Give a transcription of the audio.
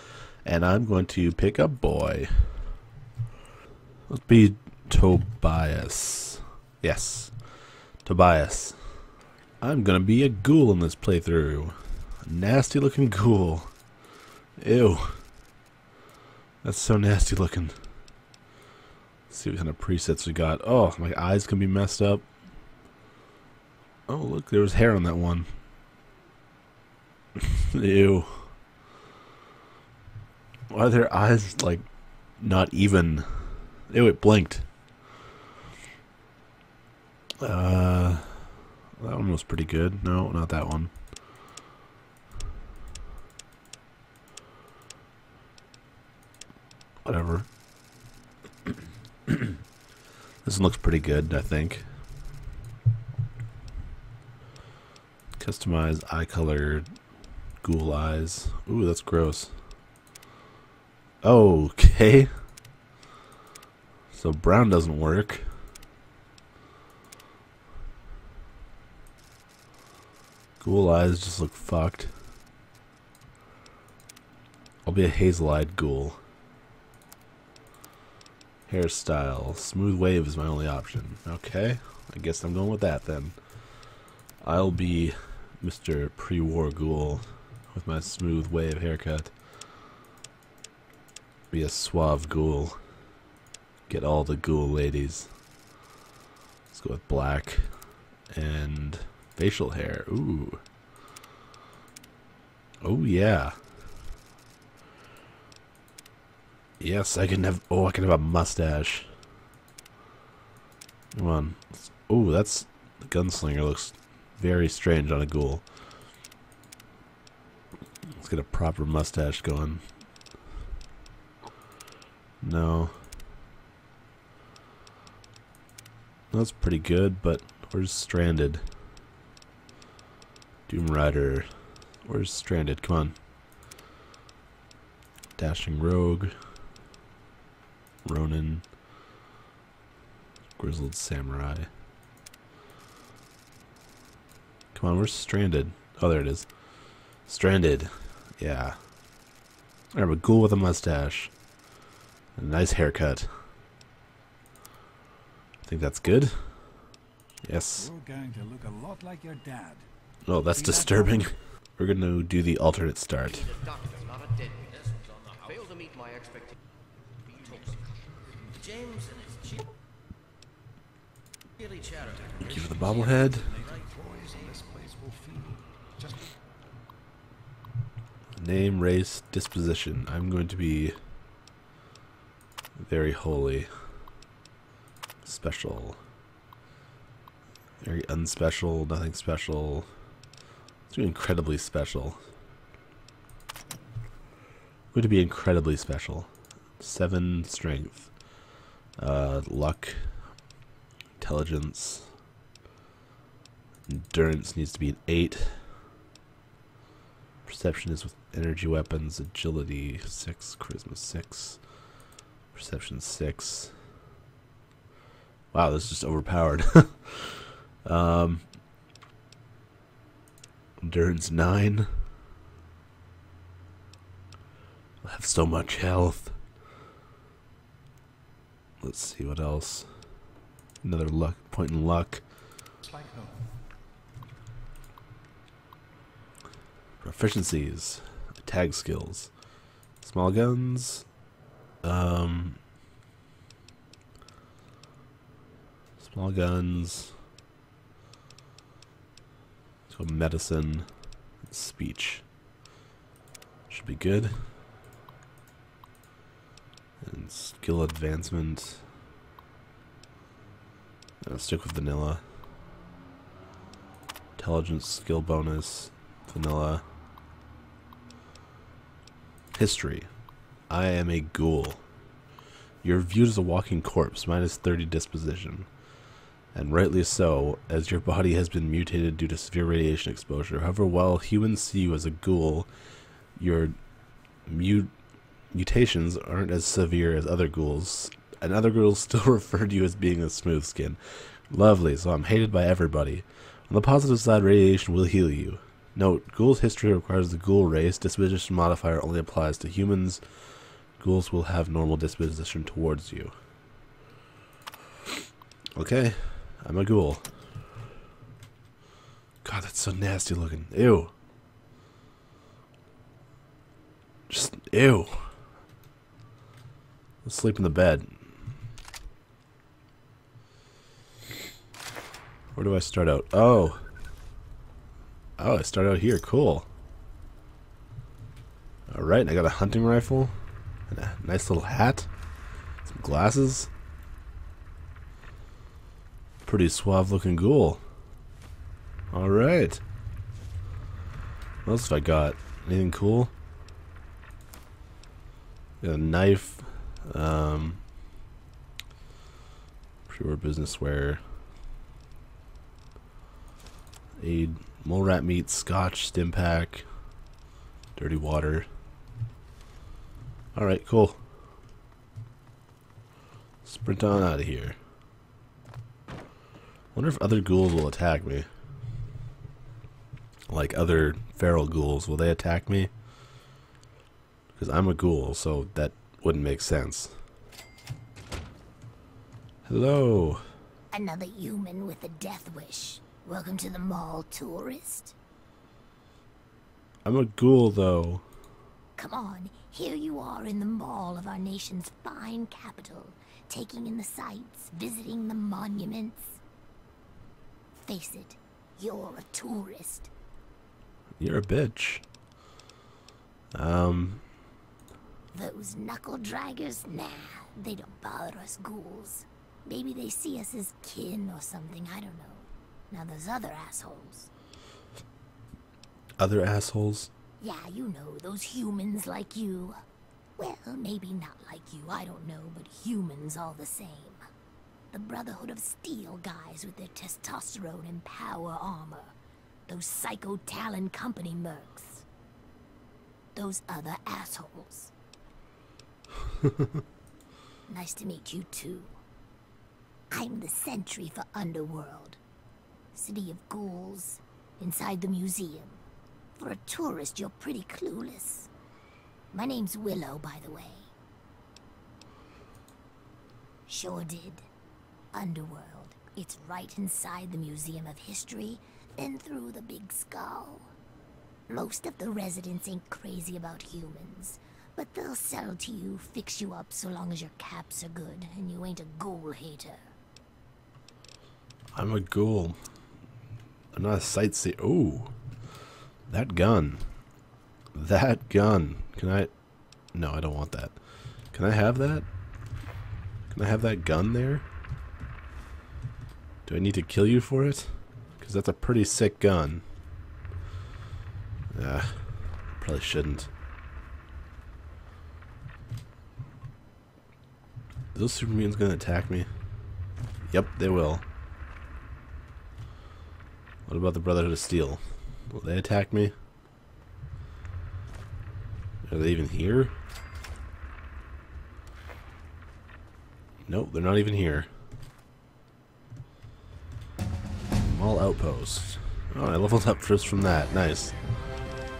And I'm going to pick a boy. Let's be Tobias. Yes, Tobias. I'm going to be a ghoul in this playthrough. Nasty looking ghoul. Ew. That's so nasty looking. Let's see what kind of presets we got. Oh, my eyes can be messed up. Oh, look, there was hair on that one. Ew. Why are their eyes, like, not even? Ew, it blinked. Uh, that one was pretty good. No, not that one. Whatever. this one looks pretty good, I think. Customize eye color, ghoul eyes. Ooh, that's gross. Okay. So brown doesn't work. Ghoul eyes just look fucked. I'll be a hazel-eyed ghoul. Hairstyle. Smooth wave is my only option. Okay. I guess I'm going with that then. I'll be Mr. Pre-War Ghoul with my smooth wave haircut. Be a suave ghoul. Get all the ghoul ladies. Let's go with black and facial hair. Ooh. Oh yeah. Yes, I can have. Oh, I can have a mustache. Come on. Oh, that's the gunslinger looks very strange on a ghoul. Let's get a proper mustache going. No. That's pretty good, but where's Stranded? Doom Rider. Where's Stranded? Come on. Dashing Rogue. Ronin. Grizzled Samurai. Come on, we're stranded. Oh, there it is. Stranded. Yeah. I have a ghoul with a mustache. A nice haircut. I think that's good. Yes. You're going to look a lot like your dad. Oh, that's disturbing. We're going to do the alternate start. The doctor, not a dead witness. Failed to meet my expectations. James and his chief. Thank you for the bobblehead. Name, race, disposition. I'm going to be very holy. Special. Very unspecial, nothing special. Do incredibly special. Going to be incredibly special. Seven strength. Uh, luck. Intelligence. Endurance needs to be an eight. Perception is with energy weapons. Agility six. Charisma six. Perception six. Wow, this is just overpowered. um, endurance nine. I have so much health. Let's see what else. Another luck point in luck. Proficiencies, tag skills, small guns, um, small guns, so medicine, speech should be good, and skill advancement. I'll stick with vanilla. Intelligence skill bonus, vanilla. History. I am a ghoul. You're viewed as a walking corpse, minus 30 disposition. And rightly so, as your body has been mutated due to severe radiation exposure. However, while humans see you as a ghoul, your mut mutations aren't as severe as other ghouls, and other ghouls still refer to you as being a smooth skin. Lovely, so I'm hated by everybody. On the positive side, radiation will heal you. Note, Ghoul's history requires the Ghoul race. Disposition modifier only applies to humans. Ghouls will have normal disposition towards you. Okay, I'm a ghoul. God, that's so nasty looking. Ew. Just, ew. Let's sleep in the bed. Where do I start out? Oh. Oh, I start out here. Cool. Alright, I got a hunting rifle. And a nice little hat. Some glasses. Pretty suave looking ghoul. Alright. What else have I got? Anything cool? Got a knife. Um, pure business wear. A mole rat meat, scotch, Stimpak, dirty water. Alright, cool. Sprint on out of here. wonder if other ghouls will attack me. Like other feral ghouls, will they attack me? Because I'm a ghoul, so that wouldn't make sense. Hello. Another human with a death wish. Welcome to the mall, tourist. I'm a ghoul, though. Come on, here you are in the mall of our nation's fine capital, taking in the sights, visiting the monuments. Face it, you're a tourist. You're a bitch. Um, Those knuckle draggers? Nah, they don't bother us ghouls. Maybe they see us as kin or something, I don't know. Now there's other assholes. other assholes? Yeah, you know, those humans like you. Well, maybe not like you, I don't know, but humans all the same. The Brotherhood of Steel guys with their testosterone and power armor. Those Psycho Talon Company mercs. Those other assholes. nice to meet you too. I'm the sentry for Underworld. City of Ghouls, inside the museum. For a tourist, you're pretty clueless. My name's Willow, by the way. Sure did. Underworld. It's right inside the Museum of History, then through the Big Skull. Most of the residents ain't crazy about humans, but they'll sell to you, fix you up so long as your caps are good and you ain't a ghoul hater. I'm a ghoul. I'm not a sightseer. Ooh. That gun. That gun. Can I... No, I don't want that. Can I have that? Can I have that gun there? Do I need to kill you for it? Because that's a pretty sick gun. Yeah, probably shouldn't. Those super mutants gonna attack me? Yep, they will. What about the Brotherhood of Steel? Will they attack me? Are they even here? Nope, they're not even here. Mall outpost. Oh, I leveled up just from that. Nice.